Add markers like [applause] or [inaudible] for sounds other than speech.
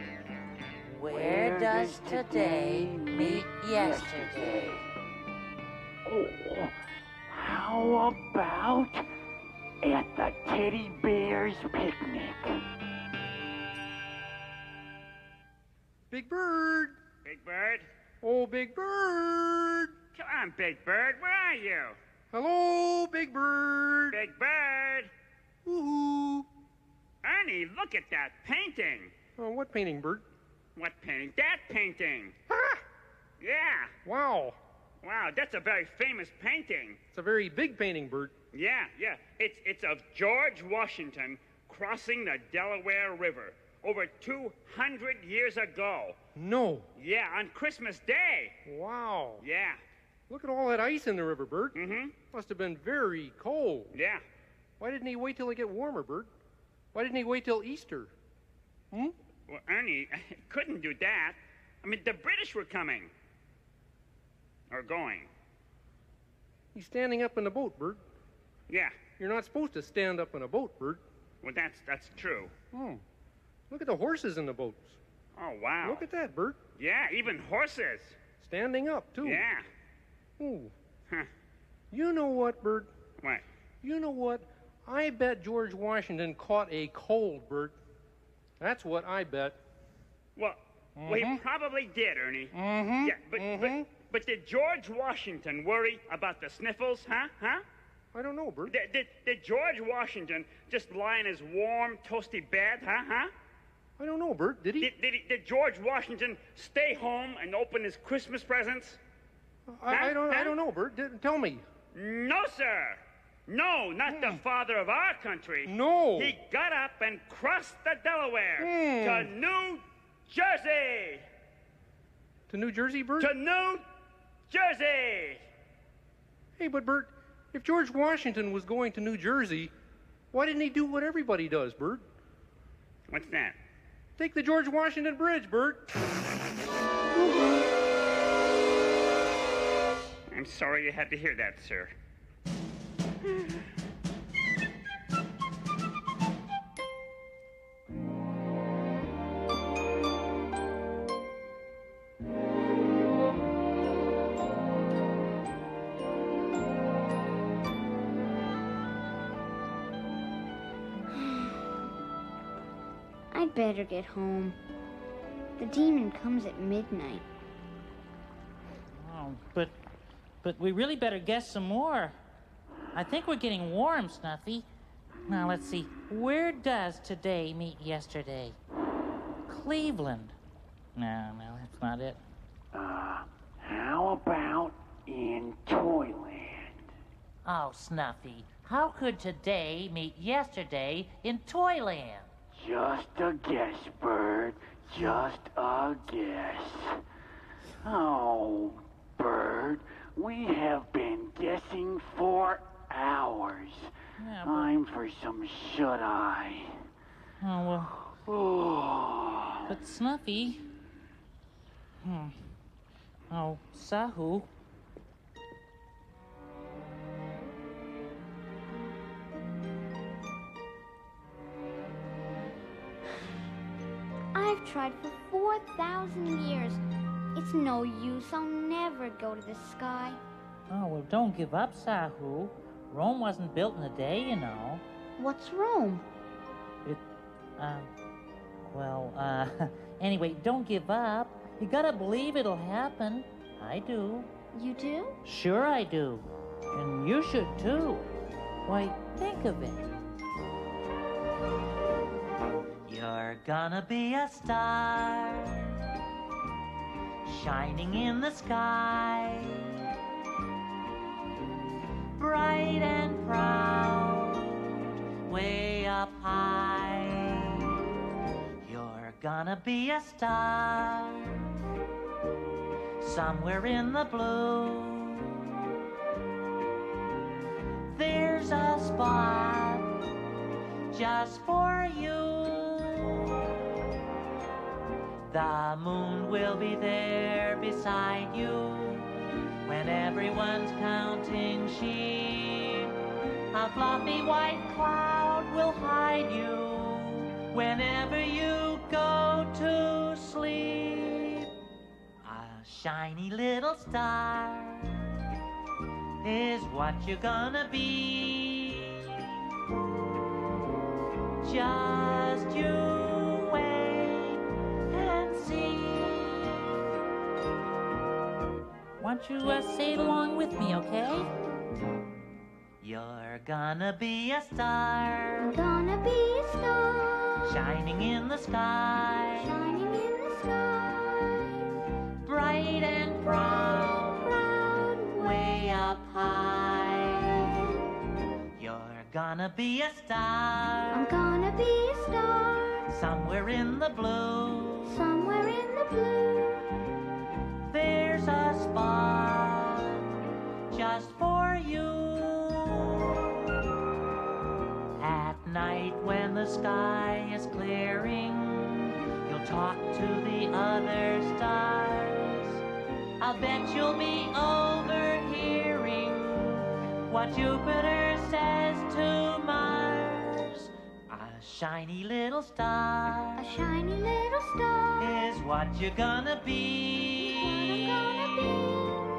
Where does today meet yesterday? Oh, how about at the teddy bear's picnic? Big Bird. Big Bird? Oh, Big Bird. Come on, Big Bird. Where are you? Hello, Big Bird. Big Bird. Ooh. Ernie, look at that painting. Oh, what painting, Bert? What painting? That painting. Huh? Yeah. Wow. Wow, that's a very famous painting. It's a very big painting, Bert. Yeah, yeah. It's it's of George Washington crossing the Delaware River over 200 years ago. No. Yeah, on Christmas Day. Wow. Yeah. Look at all that ice in the river, Bert. Mm-hmm. Must have been very cold. Yeah. Why didn't he wait till it get warmer, Bert? Why didn't he wait till Easter? Hmm? Well, Ernie [laughs] couldn't do that. I mean, the British were coming. Or going. He's standing up in a boat, Bert. Yeah. You're not supposed to stand up in a boat, Bert. Well, that's that's true. Hmm. Look at the horses in the boats. Oh, wow. Look at that, Bert. Yeah, even horses. Standing up, too. Yeah. Ooh. Huh. You know what, Bert? What? You know what? I bet George Washington caught a cold, Bert. That's what I bet. Well, well, he probably did, Ernie. Mm-hmm. Yeah, but, but but did George Washington worry about the sniffles, huh? Huh? I don't know, Bert. Did, did, did George Washington just lie in his warm, toasty bed, huh? Huh? I don't know, Bert. Did he? Did, did, he, did George Washington stay home and open his Christmas presents? I, I don't. Huh? I don't know, Bert. Did, tell me. No, sir. No, not the father of our country. Hmm. No. He got up and crossed the Delaware Hmm. to New Jersey. To New Jersey, Bert? To New Jersey. Hey, but Bert, if George Washington was going to New Jersey, why didn't he do what everybody does, Bert? What's that? Take the George Washington Bridge, Bert. I'm sorry you had to hear that, sir. Better get home. The demon comes at midnight. Oh, but, but we really better guess some more. I think we're getting warm, Snuffy. Now let's see. Where does today meet yesterday? Cleveland. No, no, that's not it. Uh, how about in Toyland? Oh, Snuffy. How could today meet yesterday in Toyland? Just a guess, Bird. Just a guess. Oh, Bird, we have been guessing for hours. Yeah, but- I'm for some shut eye. Oh, well, But Snuffy. Hmm. Oh, Sahu. I've tried for 4,000 years. It's no use. I'll never go to the sky. Oh, well, don't give up, Sahu. Rome wasn't built in a day, you know. What's Rome? It, uh, well, uh, [laughs] anyway, don't give up. You gotta believe it'll happen. I do. You do? Sure, I do. And you should too. Why, think of it. You're gonna be a star, shining in the sky, bright and proud, way up high. You're gonna be a star, somewhere in the blue. There's a spot just for you. The moon will be there beside you when everyone's counting sheep. A fluffy white cloud will hide you whenever you go to sleep. A shiny little star is what you're gonna be. Just you Want you uh, say it along with me, okay? You're gonna be a star. I'm gonna be a star. Shining in the sky. Shining in the sky. Bright and proud. Proud. Way up high. You're gonna be a star. I'm gonna be a star. Somewhere in the blue. Somewhere in the blue. There's a spot just for you. At night when the sky is clearing, you'll talk to the other stars. I'll bet you'll be overhearing what Jupiter says to Mars. A shiny little star A shiny little star. is what you're gonna be.